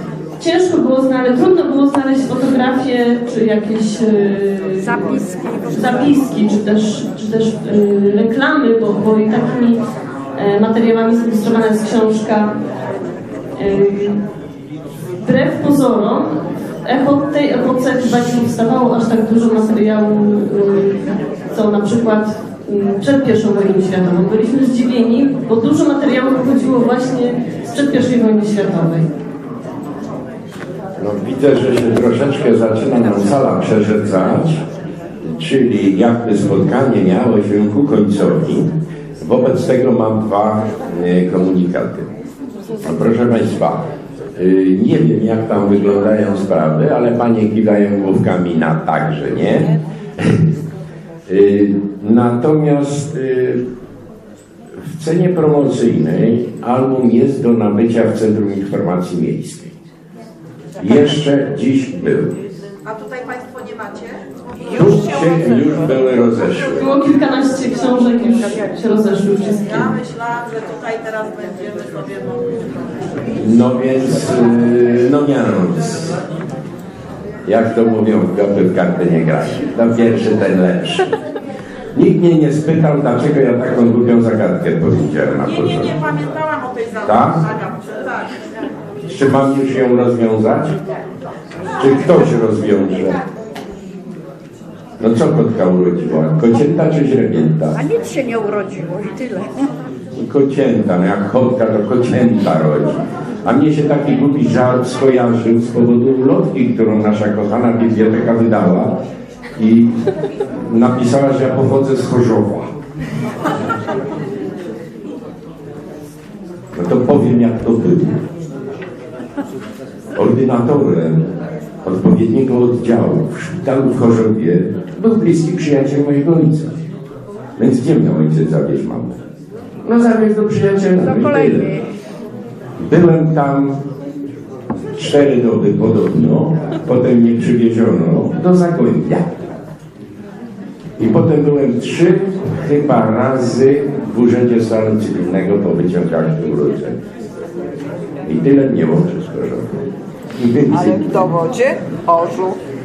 Ciężko było znaleźć, trudno było znaleźć fotografie, czy jakieś e, Zapiski. zapiski, czy też, czy też e, reklamy, bo, bo i takimi e, materiałami zilustrowana jest książka. Wbrew pozorom, w tej epoce chyba nie powstawało aż tak dużo materiału, co na przykład przed I wojną światową. Byliśmy zdziwieni, bo dużo materiału pochodziło właśnie sprzed I wojny światowej. No, widzę, że się troszeczkę zaczyna nam sala przerzedzać, czyli jakby spotkanie miało się ku końcowi. Wobec tego mam dwa komunikaty. Proszę Państwa, e, nie wiem jak tam wyglądają sprawy, ale Panie kiwają główkami na tak, że nie. E, Natomiast e, w cenie promocyjnej album jest do nabycia w Centrum Informacji Miejskiej. Jeszcze dziś był. A tutaj Państwo nie macie? Tu się już były rozeszły. Było kilkanaście książek, już się rozeszły wszystkie. Ja myślałam, że tutaj teraz będziemy sobie mogli. No więc, yy, no mianowicie. Jak to mówią, w w kartę nie gra. No pierwszy ten lepszy. Nikt mnie nie spytał, dlaczego ja taką głupią zagadkę powiedziałem na Nie, nie, nie pamiętałam o tej Tak? zagadce. Tak. Czy mam już ją rozwiązać? Czy ktoś rozwiąże? No co kotka urodziła? Kocięta czy źrebięta? A nic się nie urodziło i tyle. Kocięta, no jak kotka to kocięta rodzi. A mnie się taki głupi żart skojarzył z powodu ulotki, którą nasza kochana biblioteka wydała i napisała, że ja pochodzę z Chorzowa. No to powiem jak to było. Ordynatorem odpowiedniego oddziału w szpitalu w Chorzowie był bliski przyjaciel mojego ojca. Więc gdzie miał ojciec zawieźć mamę? No zawieźć do przyjaciela. Do kolejnej. Byłem tam cztery doby podobno, potem mnie przywieziono do Zagłębia. I potem byłem trzy chyba razy w Urzędzie Stanu Cywilnego po wyciągach urodzeń. I tyle mnie łączy z Gorzowem. I więcej. Ale w dowodzie orzu.